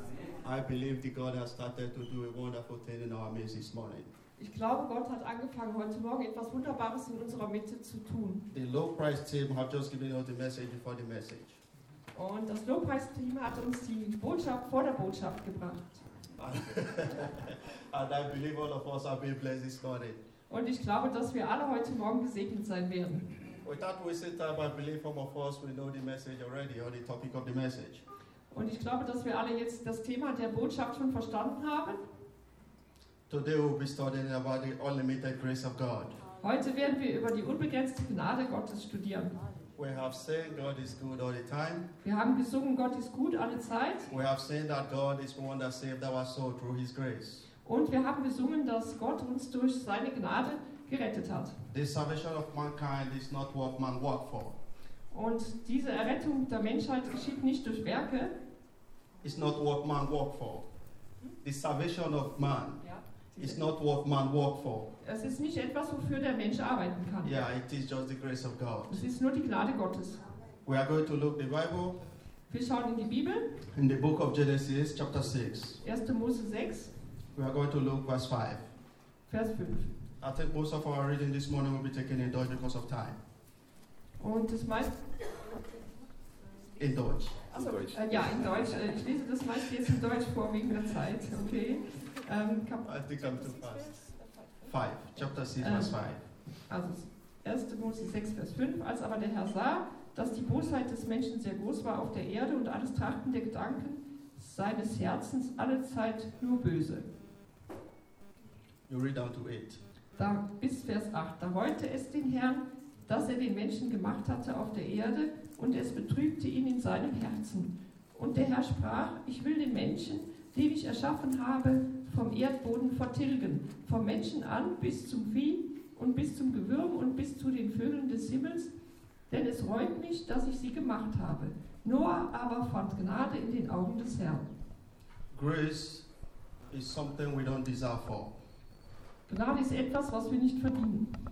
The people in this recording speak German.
I believe that God has started to do a wonderful thing in our midst this morning. Ich glaube, Gott hat angefangen, heute Morgen etwas Wunderbares in unserer Mitte zu tun. The low price team have just given us the message before the message. Und das Lobpreisteam hat uns die Botschaft vor der Botschaft gebracht. And I believe all of us have been blessed this morning. Und ich glaube, dass wir alle heute Morgen gesegnet sein werden. Without wasting time, I believe some of us we know the message already or the topic of the message. Und ich glaube, dass wir alle jetzt das Thema der Botschaft schon verstanden haben. Today we'll be studying about the unlimited grace of God. Heute werden wir über die unbegrenzte Gnade Gottes studieren. We have said God is good all the time. Wir haben gesungen, Gott ist gut alle Zeit. We have said that God is the one that saved our soul through His grace. Und wir haben gesungen, dass Gott uns durch seine Gnade gerettet hat. The salvation of mankind is not what man worked for. Und diese Errettung der Menschheit geschieht nicht durch Werke. It's not what man worked for. The salvation of man is not what man worked for. Es ist nicht etwas, wofür der Mensch arbeiten kann. Yeah, it is just the grace of God. Es ist nur die Gnade Gottes. We are going to look the Bible Wir schauen in die Bibel, in the book of Genesis, chapter 6. 1. Mose 6, We are going to look verse 5. Vers 5. I think most of our reading this morning will be taken in Dutch because of time. Und das meiste, In Dutch. also, äh, ja, in Deutsch. Äh, Ich lese das meiste jetzt in Deutsch vor wegen der Zeit, okay? Ähm, Kap I think I'm too fast. 5. Chapter 6, verse 5. Also 1. Mose 6, Vers 5. Als aber der Herr sah, dass die Bosheit des Menschen sehr groß war auf der Erde und alles Trachten der Gedanken seines Herzens alle Zeit nur böse. You read down to 8. Da, bis Vers 8. Da reute es den Herrn, dass er den Menschen gemacht hatte auf der Erde und es betrübte ihn in seinem Herzen. Und der Herr sprach, ich will den Menschen, den ich erschaffen habe, vom Erdboden vertilgen, vom Menschen an bis zum Vieh und bis zum Gewürm und bis zu den Vögeln des Himmels, denn es reut mich, dass ich sie gemacht habe. Noah aber fand Gnade in den Augen des Herrn. Grace is something we don't deserve for. Gnade ist etwas, was wir nicht verdienen.